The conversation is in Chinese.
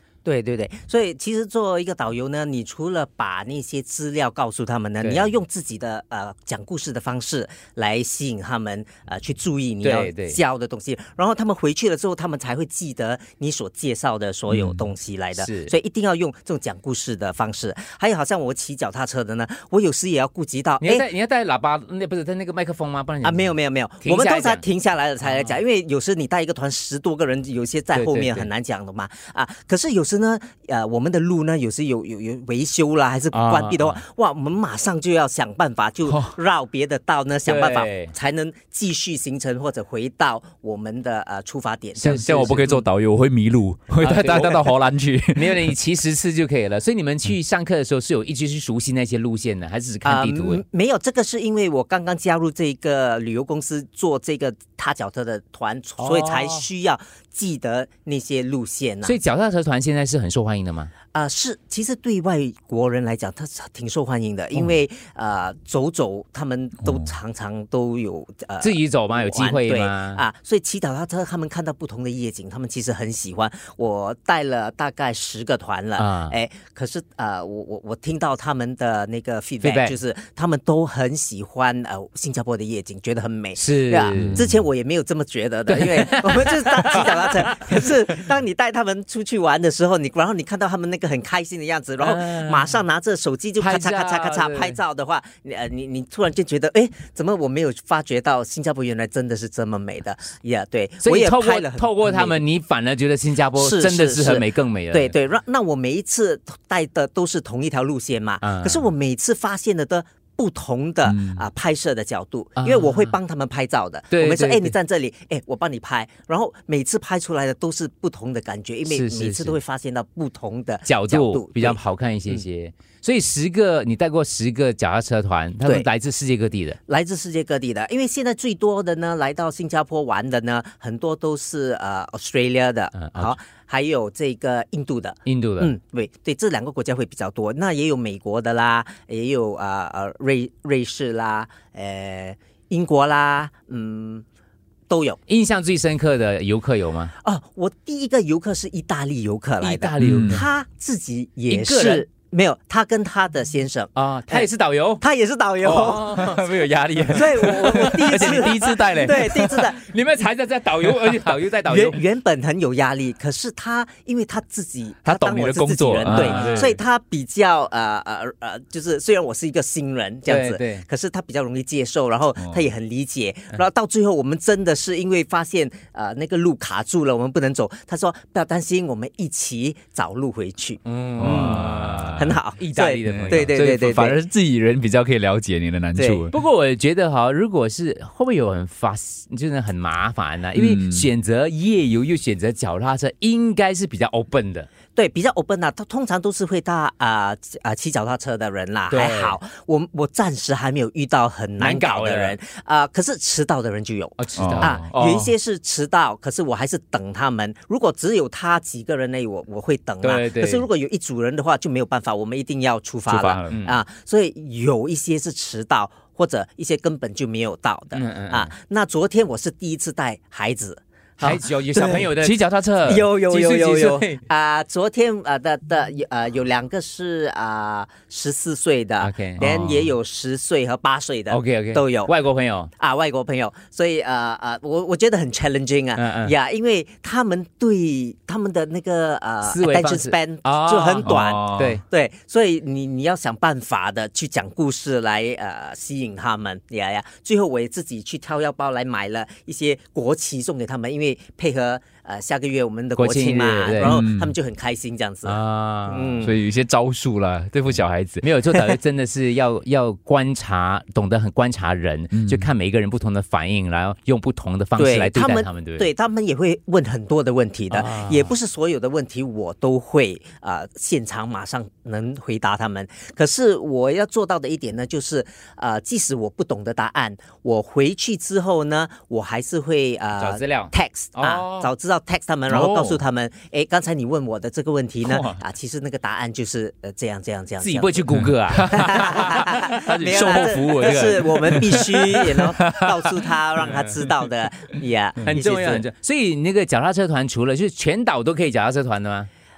对对对，所以其实作为一个导游呢，你除了把那些资料告诉他们呢，对你要用自己的呃讲故事的方式来吸引他们呃去注意你要对对教的东西，然后他们回去了之后，他们才会记得你所介绍的所有东西来的。嗯是所以一定要用这种讲故事的方式。还有，好像我骑脚踏车的呢，我有时也要顾及到，你要诶带你要带喇叭，那不是带那个麦克风吗？不然你啊，没有没有没有，嗯停我们下来通常讲啊停下来了才来讲，因为有时你带一个团十多个人，有些在对后对面对很难讲的嘛。啊，可是有时呢，呃，我们的路呢，有时有有有维修啦，还是啊关闭的话，啊哦哇，我们马上就要想办法，就绕别的道呢，想办法对才能继续行程或者回到我们的呃出发点。嗯是像是像我不可以做导游，我会迷路，我会带对 大家到荷兰去。没有，你骑十次就可以了。所以你们嗯去上课的时候是有一直去熟悉那些路线的，还是只是看地图而已？嗯没有，这个是因为我刚刚加入这个旅游公司做这个踏脚车的团，所以才需要记得那些路线啊呐、所以脚踏车团现在是很受欢迎的吗？啊、是，其实对外国人来讲，他是挺受欢迎的，哦因为、呃，走走他们都常常都有呃。自己走吗？有机会玩对吗？啊，所以祈祷他他他们看到不同的夜景，他们其实很喜欢。我带了大概十个团了，啊哎、可是呃，我我我听到他们的那个 feedback，, Feedback 就是他们都很喜欢呃新加坡的夜景，觉得很美。是对啊，之前我也没有这么觉得的，因为我们就是当骑脚踏车。可是当你带他们出去玩的时候，你然后你看到他们那个很开心的样子，然嗯后马上拿着手机就咔拍照嚓咔嚓咔对嚓拍照的话，你呃你你突然就觉得，哎，怎么我没有发觉到新加坡原来真的是这么美的呀？对，所我以也透拍过了很透过他。很美们，你反而觉得新加坡是真的是是很是美更美了。对对，让那我每一次带的都是同一条路线嘛，嗯可是我每次发现了的。不同的啊、拍摄的角度，因为啊我会帮他们拍照的。对我们说，对哎，你对站这里，哎，我帮你拍。然后每次拍出来的都是不同的感觉，因为是是每是次都会发现到不同的角度比较对嗯好看一些些。所以十个你带过十个脚踏车团，他们对来自世界各地的。来自世界各地的，因为现在最多的呢，来到新加坡玩的呢，很多都是呃 Australia 的，嗯好、还有这个印度的。印度的，嗯，对对，这两个国家会比较多。那也有美国的啦，也有啊呃瑞瑞士啦，呃英国啦，嗯都有。印象最深刻的游客有吗？哦，我第一个游客是意大利游客来嗯意的，大利游客他自己一也个人是没有，他跟他的先生，啊，他也是导游。他也是导游，没有压力， 所以我我我第一而且你第次一次带嘞，对第一次的。你们才在在导 游，而且导游在导游原。原本很有压力，可是他因为他自己，他当懂你我的是工自己作人啊对，对所以他比较呃呃呃，就是虽然我是一个新人这样子，对对可是他比较容易接受，然哦后他也很理解，嗯然后到最后我们真的是因为发现呃那个路卡住了，我们不能走，他说不要担心，我们一起找路回去，嗯嗯啊哇很好，意大利的朋友对对对对所以对，反而是自己人比较可以了解你的难处对。不过我觉得哈，如果是会不会有很发，就是很麻烦啊呢、因为嗯选择夜游又选择脚踏车，应该是比较 open 的。对，比较 open 啊，他通常都是会搭啊啊骑脚踏车的人啦，对还好，我我暂时还没有遇到很难难搞搞的的人啊、可是迟到的人就有。哦，知道啊，哦有一些是迟到，可是我还是等他们。如果只有他几个人呢，我我会等啦。对对可是如果有一组人的话，就没有办法，我们一定要出发了出发了嗯啊。所以有一些是迟到，或者一些根本就没有到的、嗯嗯嗯啊。那昨天我是第一次带孩子。还有有小朋友的骑脚踏呃车，有有几有岁有几 有岁啊、昨天啊、呃的的有呃有两个是啊十四岁的 OK 连哦也有十岁和八岁的 OK OK 都有外国朋友，啊外国朋友，所以呃呃我我觉得很 challenging 啊，嗯嗯呀，因为他们对他们的那个呃思维方 attention 式 span 啊就很短，哦对对，所以你你要想办法的去讲故事来呃吸引他们呀呀。最后我也自己去挑腰包来买了一些国旗送给他们，因为配合呃下个月我们的国国庆庆嘛，日对然后嗯他们就很开心这样子。啊，嗯所以有一些招数啦，对付小孩子。没有做导游真的是要要观察，懂得很观察人，就看每一个人不同的反应，然后用不同的方式来对待他们，对不对？对他们也会问很多的问题的，啊也不是所有的问题我都会啊、呃现场马上能回答他们。可是我要做到的一点呢，就是呃，即使我不懂得答案，我回去之后呢，我还是会呃找资料 text 啊，哦早知道 text 他们，然后告诉他哦们，哎、刚才你问我的这个问题呢，啊，其实那个答案就是呃这样这样这样，自己这样不会去 谷歌啊？没有售啦后服务这这这个是我们必须也能告诉他，让他知道 的呀，很重要，很重要。所以那个脚踏车团除了就是全岛都可以脚踏车团的吗？